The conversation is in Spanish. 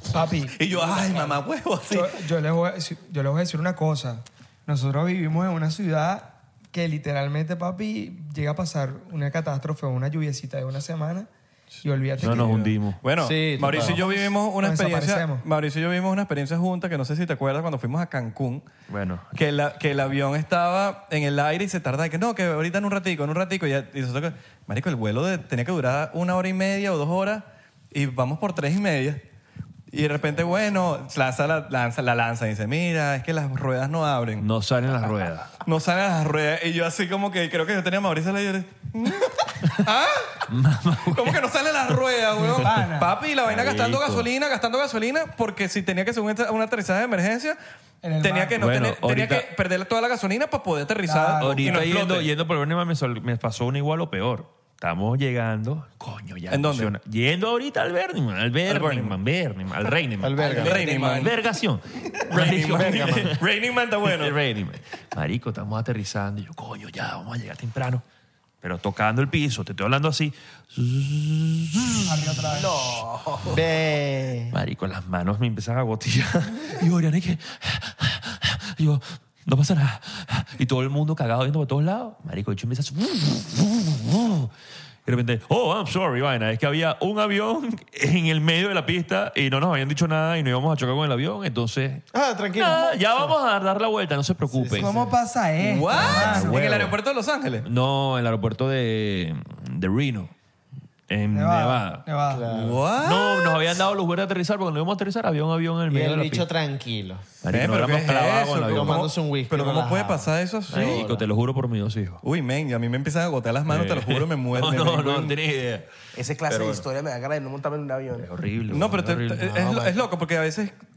Papi, Y yo, ay, mamá, huevo, así. yo, yo les voy a, decir- yo les voy a decir una cosa. Nosotros vivimos en una ciudad que literalmente, papi, llega a pasar una catástrofe o una lluviecita de una semana y olvídate No que... nos hundimos. Bueno, Sí, total. Mauricio y yo vivimos una Nos experiencia. desaparecemos. Mauricio y yo vivimos una experiencia junta que no sé si te acuerdas cuando fuimos a Cancún. Bueno. Que, la- que el avión estaba en el aire y se tardaba. y Que no, que ahorita en un ratico, en un ratico. Y, ya- y nosotros, que, marico, el vuelo de- tenía que durar una hora y media o dos horas y vamos por tres y media. Y de repente, bueno, lanza la lanza, la lanza y dice, mira, es que las ruedas no abren. No, No salen las ruedas. salen las ruedas. Y yo así como que creo que yo tenía a Mauricio la ¿Ah? ¿Cómo que no sale la rueda, weón? Pana. Papi, la vaina gastando Marico. gasolina, gastando gasolina, porque si tenía que hacer un, atra- un aterrizaje de emergencia, En el tenía mar. que, no Bueno, tener- tenía ahorita- que perder toda la gasolina para poder aterrizar. Claro. y no Ahorita explote. yendo, yendo por el me, sol- me pasó uno igual o peor. Estamos llegando. Coño, ya. ¿En dónde? emociona. Yendo ahorita al Berniman, al Berniman, Berniman, al Reiniman. Al Berga. Al Reiniman. Vergación. Marico, Bergaman. Raining Man está bueno. El Reiniman. Marico, estamos aterrizando. Y yo, coño, ya, vamos a llegar temprano. Pero tocando el piso, te estoy hablando así. Arriba otra vez. Ve. Oh. Marico, las manos me empezaban a gotear. Y Oriana, y que. y yo, no pasa nada. Y todo el mundo cagado viendo por todos lados. Marico, yo empieza a. Y de repente, oh, I'm sorry, vaina. Es que había un avión en el medio de la pista y no nos habían dicho nada y no íbamos a chocar con el avión. Entonces, Ah, tranquilo. nada, ya vamos a dar la vuelta, no se preocupen. ¿Cómo pasa eh? esto? ¿What? mano? en el Eh, ah, huevo. aeropuerto de Los Ángeles. No, en el aeropuerto de, de Reno, en Nevada. Nevada. Nevada. What? No, nos habían dado los vuelos de aterrizar porque cuando íbamos a aterrizar había un avión en el Y medio de el la bicho pista. tranquilo. Marico, Eh, nos pero habíamos ¿qué es clavado eso? con el avión. ¿Cómo- Tomándose un whisky Pero ¿cómo puede relajado. pasar eso así? Marico, te lo juro por mis dos hijos. Uy, men, y a mí me empiezan a agotar las manos, te lo juro, me No, muero. me- no, me- no, no tenía idea. Ese clase de historia me da ganas de no montarme en un avión. Es horrible. No, pero te- horrible. te- es, No, lo- marico. es loco porque a veces